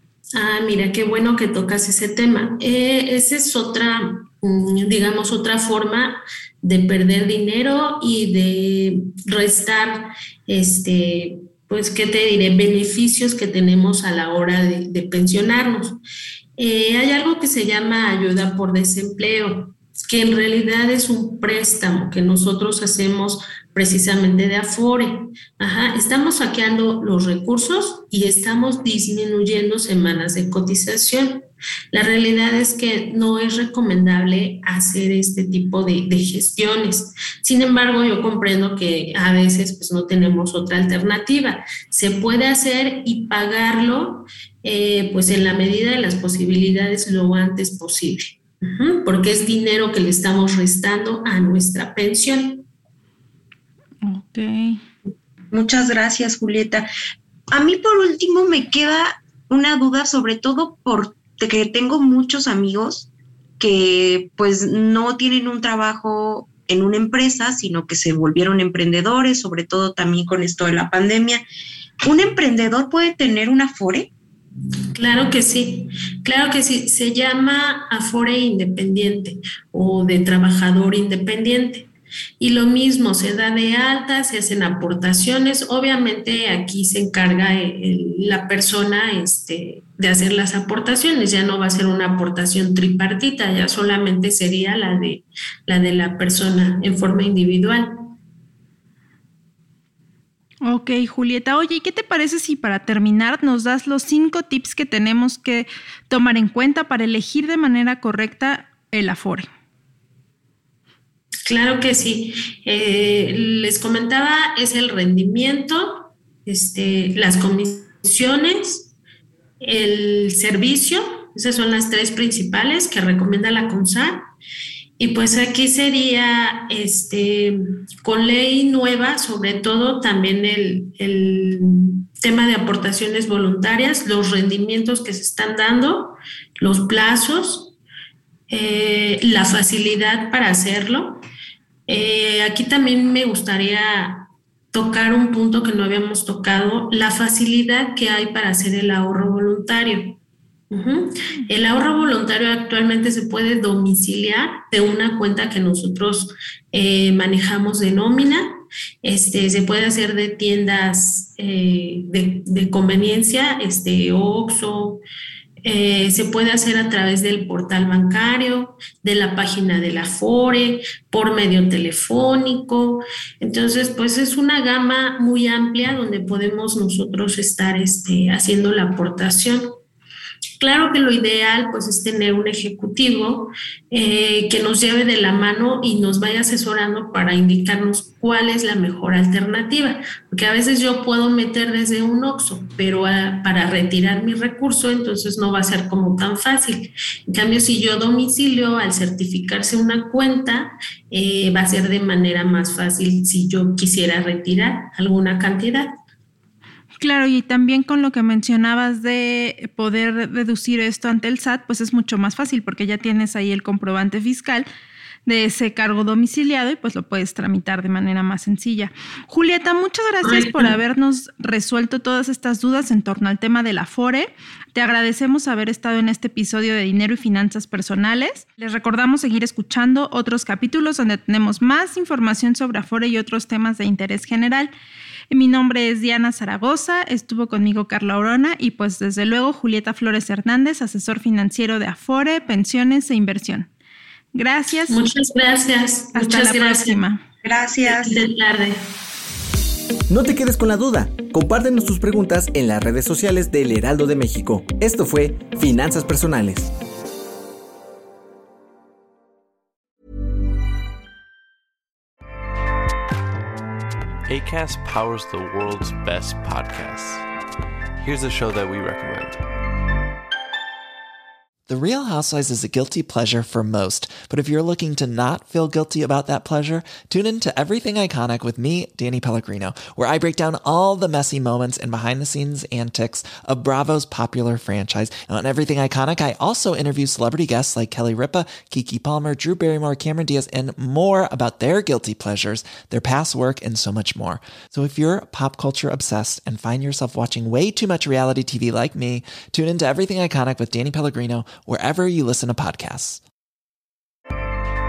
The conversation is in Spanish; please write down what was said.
Ah, mira, qué bueno que tocas ese tema. Eh, esa es otra, mm, digamos, otra forma de perder dinero y de restar, este, pues, ¿qué te diré? Beneficios que tenemos a la hora de, pensionarnos. Eh, hay algo que se llama ayuda por desempleo, que en realidad es un préstamo que nosotros hacemos precisamente de Afore. Ajá, estamos saqueando los recursos y estamos disminuyendo semanas de cotización. La realidad es que no es recomendable hacer este tipo de, gestiones. Sin embargo, yo comprendo que a veces pues, no tenemos otra alternativa. Se puede hacer y pagarlo eh, pues en la medida de las posibilidades lo antes posible, porque es dinero que le estamos restando a nuestra pensión. Muchas gracias, Julieta. A mí por último me queda una duda, sobre todo porque tengo muchos amigos que pues no tienen un trabajo en una empresa, sino que se volvieron emprendedores, sobre todo también con esto de la pandemia. ¿Un emprendedor puede tener un Afore? Claro que sí, claro que sí. Se llama Afore independiente o de trabajador independiente. Y lo mismo, se da de alta, se hacen aportaciones. Obviamente aquí se encarga la persona este, de hacer las aportaciones, ya no va a ser una aportación tripartita, ya solamente sería la de la, de la persona en forma individual. Ok, Julieta. Oye, ¿y qué te parece si para terminar nos das los cinco tips que tenemos que tomar en cuenta para elegir de manera correcta el Afore? Claro que sí. Eh, les comentaba, es el rendimiento, este, las comisiones, el servicio, esas son las tres principales que recomienda la CONSAR. Y pues aquí sería, este, con ley nueva, sobre todo también el, el tema de aportaciones voluntarias, los rendimientos que se están dando, los plazos, eh, la facilidad para hacerlo eh, aquí también me gustaría tocar un punto que no habíamos tocado, la facilidad que hay para hacer el ahorro voluntario. El ahorro voluntario actualmente se puede domiciliar de una cuenta que nosotros eh, manejamos de nómina. Este, se puede hacer de tiendas eh, de, conveniencia, este, OXO, eh, se puede hacer a través del portal bancario, de la página de la FORE, por medio telefónico. Entonces, pues es una gama muy amplia donde podemos nosotros estar este, haciendo la aportación. Claro que lo ideal pues es tener un ejecutivo eh, que nos lleve de la mano y nos vaya asesorando para indicarnos cuál es la mejor alternativa, porque a veces yo puedo meter desde un OXO, pero ah, para retirar mi recurso entonces no va a ser como tan fácil. En cambio, si yo domicilio al certificarse una cuenta, eh, va a ser de manera más fácil si yo quisiera retirar alguna cantidad. Claro, y también con lo que mencionabas de poder deducir esto ante el SAT, pues es mucho más fácil porque ya tienes ahí el comprobante fiscal de ese cargo domiciliado y pues lo puedes tramitar de manera más sencilla. Julieta, muchas gracias por habernos resuelto todas estas dudas en torno al tema del Afore. Te agradecemos haber estado en este episodio de Dinero y Finanzas Personales. Les recordamos seguir escuchando otros capítulos donde tenemos más información sobre Afore y otros temas de interés general. Mi nombre es Diana Zaragoza, estuvo conmigo Carla Orona y pues desde luego Julieta Flores Hernández, asesor financiero de Afore, Pensiones e Inversión. Gracias. Muchas gracias. Hasta la próxima. Gracias. tarde. No te quedes con la duda. Compártenos tus preguntas en las redes sociales del Heraldo de México. Esto fue Finanzas Personales. ACAST powers the world's best podcasts. Here's a show that we recommend. The Real Housewives is a guilty pleasure for most, but if you're looking to not feel guilty about that pleasure, tune in to Everything Iconic with me, Danny Pellegrino, where I break down all the messy moments and behind the scenes antics of Bravo's popular franchise. And on Everything Iconic, I also interview celebrity guests like Kelly Ripa, Kiki Palmer, Drew Barrymore, Cameron Diaz, and more about their guilty pleasures, their past work, and so much more. So if you're pop culture obsessed and find yourself watching way too much reality TV like me, tune in to Everything Iconic with Danny Pellegrino wherever you listen to podcasts.